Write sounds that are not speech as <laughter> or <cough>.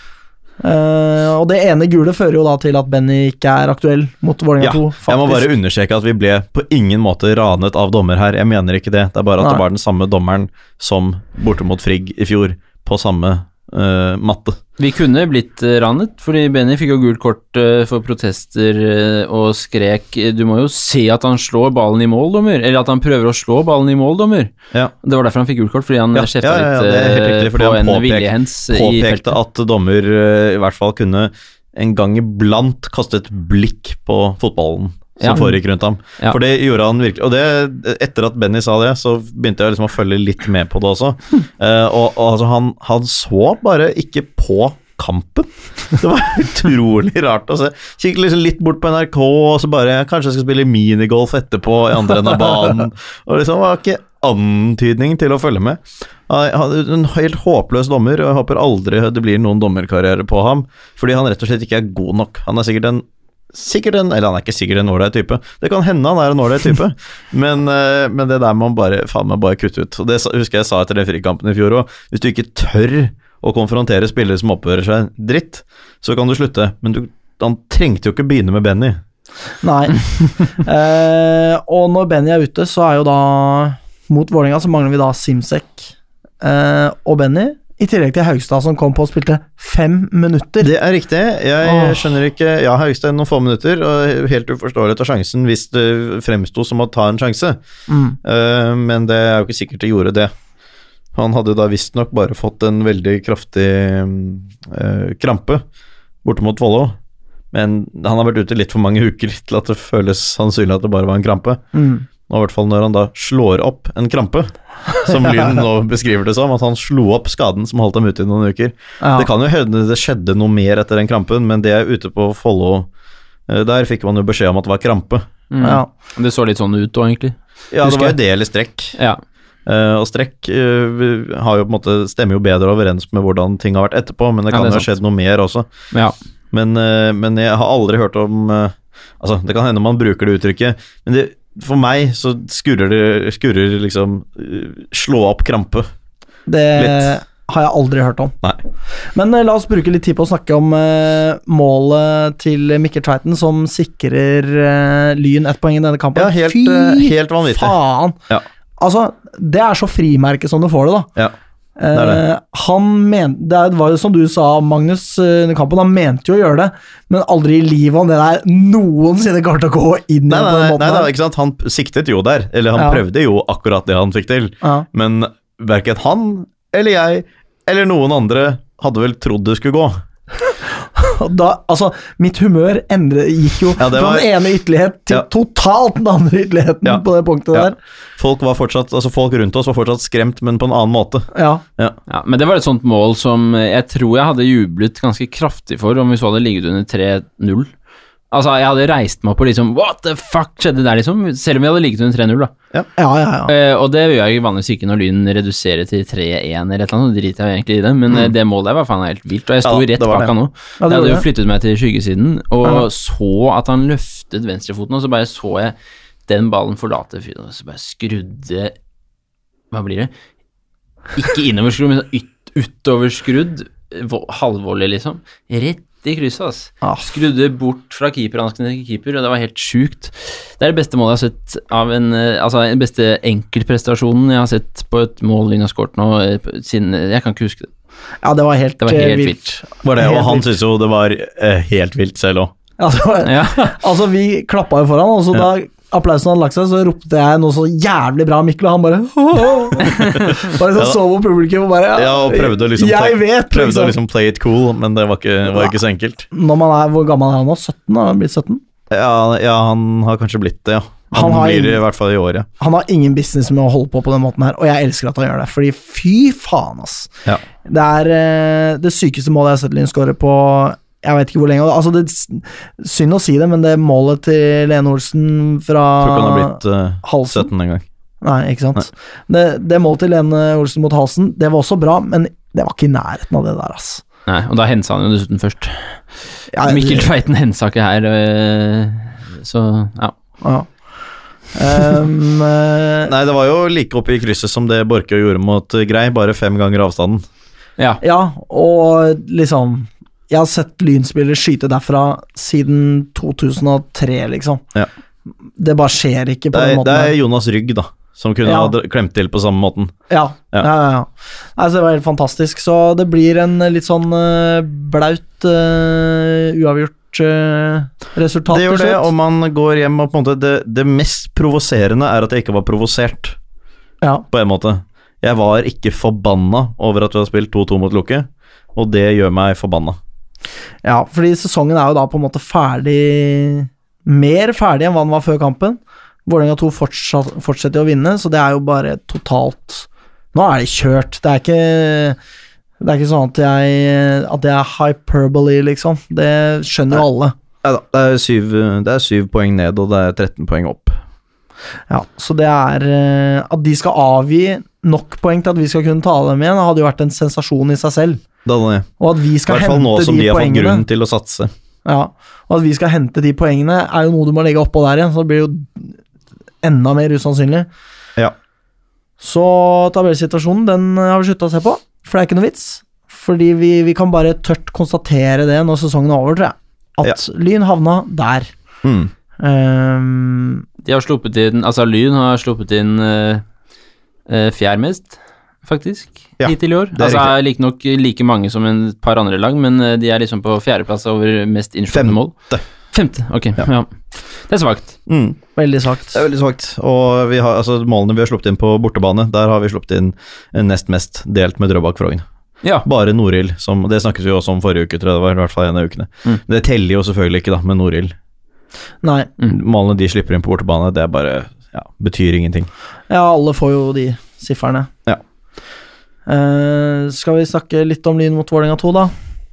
Eh, og det ene gule fører jo da til at Benny ikke er aktuell mot Vålerenga Ja, 2, jeg må bare understreke at vi ble på ingen måte ranet av dommer her. Jeg mener ikke det. Det er bare at Nei. det var den samme dommeren som borte mot Frigg i fjor, på samme eh, matte. Vi kunne blitt eh, ranet, fordi Benny fikk jo gult kort eh, for protester eh, og skrek eh, Du må jo se at han slår ballen i mål, dommer. Eller at han prøver å slå ballen i mål, dommer. Ja. Det var derfor han fikk gult kort, fordi han Ja, ja, ja, ja, litt det er helt eh, riktig, fordi på han en påpek- vilje hens eh, i Påpekte feltet. at dommer eh, i hvert fall kunne en gang iblant kaste et blikk på fotballen som Ja. foregikk rundt ham. Ja. For det gjorde han virkelig. Og det, etter at Benny sa det, så begynte jeg liksom å følge litt med på det også. <laughs> Eh, og og altså, han, han så bare ikke på kampen. Det var <laughs> utrolig rart å se. Kikket liksom litt bort på NRK, og så bare Kanskje jeg skal spille minigolf etterpå i andre enden av <laughs> banen. Og liksom var ikke antydning til å følge med. Han han- En helt håpløs dommer, og jeg håper aldri det blir noen dommerkarriere på ham. Fordi han rett og slett ikke er god nok. Han er sikkert en Sikkert en, eller han er ikke sikkert en ålreit type. Det kan hende han er en ålreit type, <laughs> men, eh, men det der må han bare, faen meg bare kutte ut. Og det sa- husker jeg sa etter den frikampen i fjor òg. Hvis du ikke tør å konfrontere spillere som oppfører seg dritt, så kan du slutte. Men du, han trengte jo ikke begynne med Benny. Nei. <laughs> Eh, og når Benny er ute, så er jo da Mot Vålerenga så mangler vi da Simsek eh, og Benny. I tillegg til Haugstad, som kom på og spilte fem minutter. Det er riktig. Jeg skjønner ikke Ja, Haugstein, noen få minutter, og helt uforståelig ta sjansen hvis det fremsto som å ta en sjanse, Mm. Eh, men det er jo ikke sikkert de gjorde det. Han hadde da visstnok bare fått en veldig kraftig eh, krampe borte mot Follo, men han har vært ute litt for mange <laughs> uker til at det føles sannsynlig at det bare var en krampe. Mm. Og i hvert fall når han da slår opp en krampe, som Lyn <laughs> nå beskriver det som, at han slo opp skaden som holdt ham ute i noen uker. Ja. Det kan jo hende det skjedde noe mer etter den krampen, men det er ute på Follo eh, der fikk man jo beskjed om at det var krampe. Mm. ja. Det så litt sånn ut òg, egentlig. Ja, det Husker var jeg. jo det eller strekk. Ja. Eh, og strekk eh, vi har jo på en måte, stemmer jo bedre overens med hvordan ting har vært etterpå, men det Ja, kan det er jo ha skjedd noe mer også. ja. Men, eh, men jeg har aldri hørt om eh, Altså, det kan hende man bruker det uttrykket, men det, for meg så skurrer det skurrer liksom eh, Slå opp krampe. Det Litt. har jeg aldri hørt om. Nei. Men eh, la oss bruke litt tid på å snakke om eh, målet til Mikkel Tveiten, som sikrer eh, Lyn ett poeng i denne kampen. Ja, helt, Fy eh, helt vanvittig. faen! Ja. Altså, det er så frimerke som du får det, da. Ja. Eh, er det. Han men, det var jo som du sa, Magnus, eh, under kampen. Han mente jo å gjøre det, men aldri i livet om det der noensinne kommer til å gå inn Nei, igjen på nei, den nei, måten. nei da, her. ikke sant? Han siktet jo der, eller han Ja. prøvde jo akkurat det han fikk til. ja. Men verken han eller jeg eller noen andre hadde vel trodd det skulle gå. Og da, altså, mitt humør endre, gikk jo Ja, det fra var- den ene ytterlighet til Ja. totalt den andre ytterligheten Ja. på det punktet Ja. der. Folk, var fortsatt, altså folk rundt oss var fortsatt skremt, men på en annen måte. Ja. Ja, men det var et sånt mål som jeg tror jeg hadde jublet ganske kraftig for om vi så hadde ligget under 3-0. Altså, jeg hadde reist meg opp og liksom What the fuck skjedde der, liksom? Selv om vi hadde ligget under 3-0, da. Ja, ja, ja. Eh, og det gjør jeg vanligvis ikke når Lyn reduserer til 3-1 eller et eller annet, så driter jeg jo egentlig i det, men eh, det målet der var faen helt vilt, og jeg sto Ja, det rett var det. bak han Ja, nå. det jeg hadde gjorde jo det. flyttet meg til skyggesiden, og Ja. så at han løftet venstrefoten, og så bare så jeg den ballen forlate fyren, og så bare skrudde Hva blir det? Ikke innoverskrudd, men sånn yt, utoverskrudd, vo- halvvolley, liksom. Rett i krysset, ass. Ah, Skrudde bort fra keeperhanskene til keeper, og det var helt sjukt. Det er det beste målet jeg har sett av en eh, Altså, den beste enkeltprestasjonen jeg har sett på et mål Lyn har skåret nå eh, på- siden eh, Jeg kan ikke huske det. ja, det var helt, Det var eh, helt vilt. vilt. Var det, Helt og han vilt. syntes jo det var eh, helt vilt selv òg. Ja, det var, Ja. <laughs> Altså, vi klappa jo foran, og så da applausen hadde lagt seg, så ropte jeg noe så jævlig bra, Mikkel, og han bare <laughs> «Åh!» Bare så Ja da. så på publikum og bare Ja, og prøvde å liksom ta- Jeg vet, Prøvde å liksom. liksom play it cool, men det var ikke, var ikke så enkelt. Når man er, Hvor gammel er han nå? 17? Har han blitt 17? Ja, ja, han har kanskje blitt det, ja. Han Han, har blir det ingen- i hvert fall i år, ja. Han har ingen business med å holde på på den måten her, og jeg elsker at han gjør det, fordi fy faen, ass. Ja. Det er eh, det sykeste målet jeg har sett Lyn skåre på jeg vet ikke hvor lenge. og Altså, det, synd å si det, men det målet til Lene Olsen fra Tror ikke Ah. han har blitt eh, halsen 17 en gang. Nei, ikke sant. Det, det målet til Lene Olsen mot halsen, det var også bra, men det var ikke i nærheten av det der, ass. Nei, og da hensa han jo dessuten først. Ja, Mikkel Tveiten hensa ikke her, eh, så ja. <laughs> Ja. Um, eh, Nei, det var jo like oppe i krysset som det Borchø gjorde mot eh, Grei, bare fem ganger avstanden. ja. ja, og liksom Jeg har sett lynspillere skyte derfra siden 2003, liksom. Ja. Det bare skjer ikke på Det den er, måten. det her. er Jonas Rygg, da. som kunne Ja. ha dr- klemt til på samme måten. Ja. ja. Ja. ja, ja. Nei, så det var helt fantastisk. Så det blir en litt sånn eh, blaut, eh, uavgjort eh, resultat Det til gjør det, og slutt. man går hjem og på en måte Det, det mest provoserende er at jeg ikke var provosert, Ja. på en måte. Jeg var ikke forbanna over at vi har spilt 2-2 mot Lukke, og det gjør meg forbanna. ja, fordi sesongen er jo da på en måte ferdig Mer ferdig enn hva den var før kampen. Vålerenga 2 fortsatt, fortsetter å vinne, så det er jo bare totalt Nå er det kjørt. Det er ikke det er ikke sånn at jeg At det er hyperbole, liksom. Det skjønner jo alle. Ja da, det er syv, det er syv poeng ned, og det er 13 poeng opp. Ja, så det er eh, At de skal avgi nok poeng til at vi skal kunne ta dem igjen, hadde jo vært en sensasjon i seg selv. Da, da, Og at vi I skal hvert fall hente nå som de, de har fått poengene grunn til å satse. ja, Og at vi skal hente de poengene, er jo noe du må legge oppå der igjen, så det blir jo enda mer usannsynlig. Ja. Så tabellsituasjonen, den har vi slutta å se på, for det er ikke noe vits. Fordi vi, vi kan bare tørt konstatere det når sesongen er over, tror jeg. At Lyn havna der. Mm. Ehm, De har sluppet inn Altså, Lyn har sluppet inn eh, eh, fjær mest, faktisk, Ja, hittil i år. er altså er like nok like mange som en- et par andre lag, men eh, de er liksom på fjerdeplass over mest innslupne mål. Femte. Femte, ok. Ja. Det er svakt. Mm. veldig svakt. Det er veldig svakt. Og vi har, altså, målene vi har sluppet inn på bortebane, der har vi sluppet inn eh, nest mest, delt med Drøbak Frogn. Ja. Bare Norild, som Det snakket vi jo også om forrige uke, tror jeg det var. I hvert fall en av ukene. Mm. Det teller jo selvfølgelig ikke, da, med Norild. Nei. Målene de slipper inn på bortebane, det er bare ja, betyr ingenting. Ja, alle får jo de sifferne. Ja. Eh, skal vi snakke litt om Lyn mot Vålerenga 2, da?